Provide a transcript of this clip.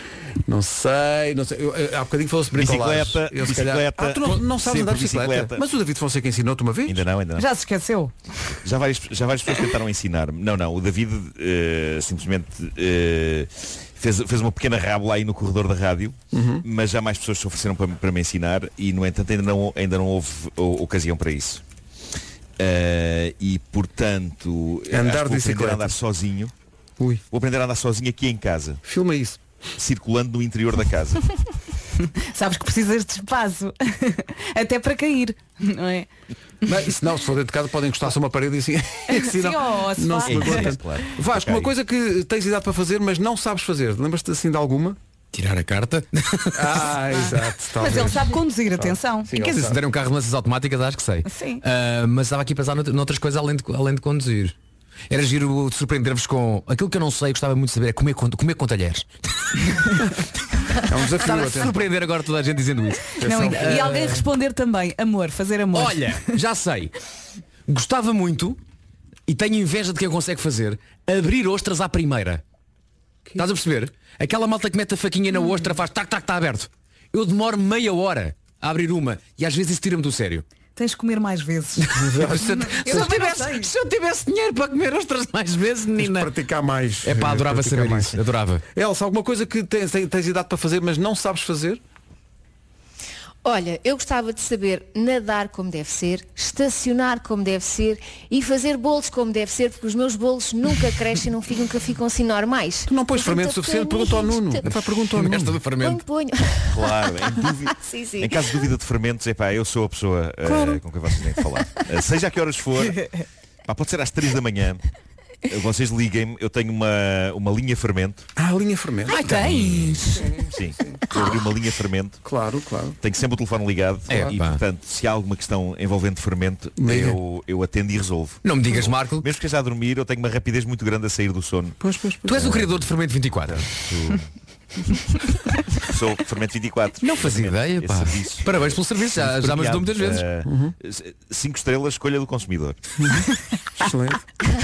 Não sei, não sei. Eu, eh, há bocadinho falou-se de bricolagem. Bicicleta, Eu, se calhar- bicicleta. Ah, tu não, não sabes Sempre andar de bicicleta? bicicleta. Mas o David Fonseca ensinou-te uma vez? Ainda não, ainda não. Já se esqueceu? Já várias, já várias pessoas tentaram ensinar-me. Não, não, o David eh, simplesmente eh, fez, fez uma pequena rábula aí no corredor da rádio, Uhum. mas já mais pessoas se ofereceram para, para me ensinar e, no entanto, ainda não, ainda não houve o- ocasião para isso. Eh, e, portanto, eh, acho que Andar de vou aprender bicicleta. a andar sozinho. Ui. Vou aprender a andar sozinho aqui em casa, Filma isso. circulando no interior da casa. Sabes que precisas de espaço. Até para cair, não é? Não, isso não, se for dentro de casa podem encostar-se a uma parede e assim. assim não, Sim, ó, se não faz. se magoa É, tanto. claro. Vasco, Ok. uma coisa que tens idade para fazer, mas não sabes fazer. Lembras-te assim de alguma? Tirar a carta? Ah, exato. Mas talvez. ele sabe conduzir, atenção. Quer Sim, ele dizer, se sabe. der um carro de lanças automáticas, acho que sei. Sim. Ah, mas estava aqui a pensar nout- noutras coisas além de, além de conduzir. Era giro surpreender-vos com aquilo que eu não sei, gostava muito de saber, é comer com, comer com talheres. É um desafio. Estava a atenção. surpreender agora toda a gente dizendo isso. Não, e, Ah, e alguém responder também, amor, fazer amor. Olha, já sei. Gostava muito e tenho inveja de quem consegue fazer abrir ostras à primeira. Estás a perceber? Aquela malta que mete a faquinha na ostra faz tac tac está aberto. Eu demoro meia hora a abrir uma e às vezes isso tira-me do sério. Tens de comer mais vezes. se, eu, se eu também não sei. tivesse, se eu tivesse dinheiro para comer ostras mais vezes, Tens de menina. Praticar mais. É pá, Eh, adorava praticar saber mais. isso. Adorava. Elsa, alguma coisa que tens, tens- tens idade para fazer, mas não sabes fazer? Olha, eu gostava de saber nadar como deve ser, estacionar como deve ser e fazer bolos como deve ser, porque os meus bolos nunca crescem, não ficam, nunca ficam assim normais. Tu não pões Ficam fermento suficiente? Pergunta ao Nuno. pequeninos. Epá, pergunta ao Nuno. é Esta do fermento. Ponho, ponho. Claro, em dúvida. Sim, sim. Em caso de dúvida de fermentos, epá, eu sou a pessoa eh, com quem vocês têm que falar. Eh, seja a que horas for, pá, pode ser às 3 da manhã, eh, vocês liguem-me, eu tenho uma, uma linha fermento. Ah, linha fermento. Ai, tens! Sim, eu abri uma linha fermento. Claro, claro. Tenho sempre o telefone ligado É, e, pá. portanto, se há alguma questão envolvendo fermento, Liga. eu, eu atendo e resolvo. Não me digas, Marco. Mesmo que esteja a dormir, eu tenho uma rapidez muito grande a sair do sono. Pois, pois, pois. Tu és o criador de Fermento 24. Sou fermento 24. Não fazia ideia, Esse pá. serviço. Uhum. Parabéns pelo serviço, já, já me ajudou muitas vezes. Eh, Cinco estrelas, escolha do consumidor. Excelente.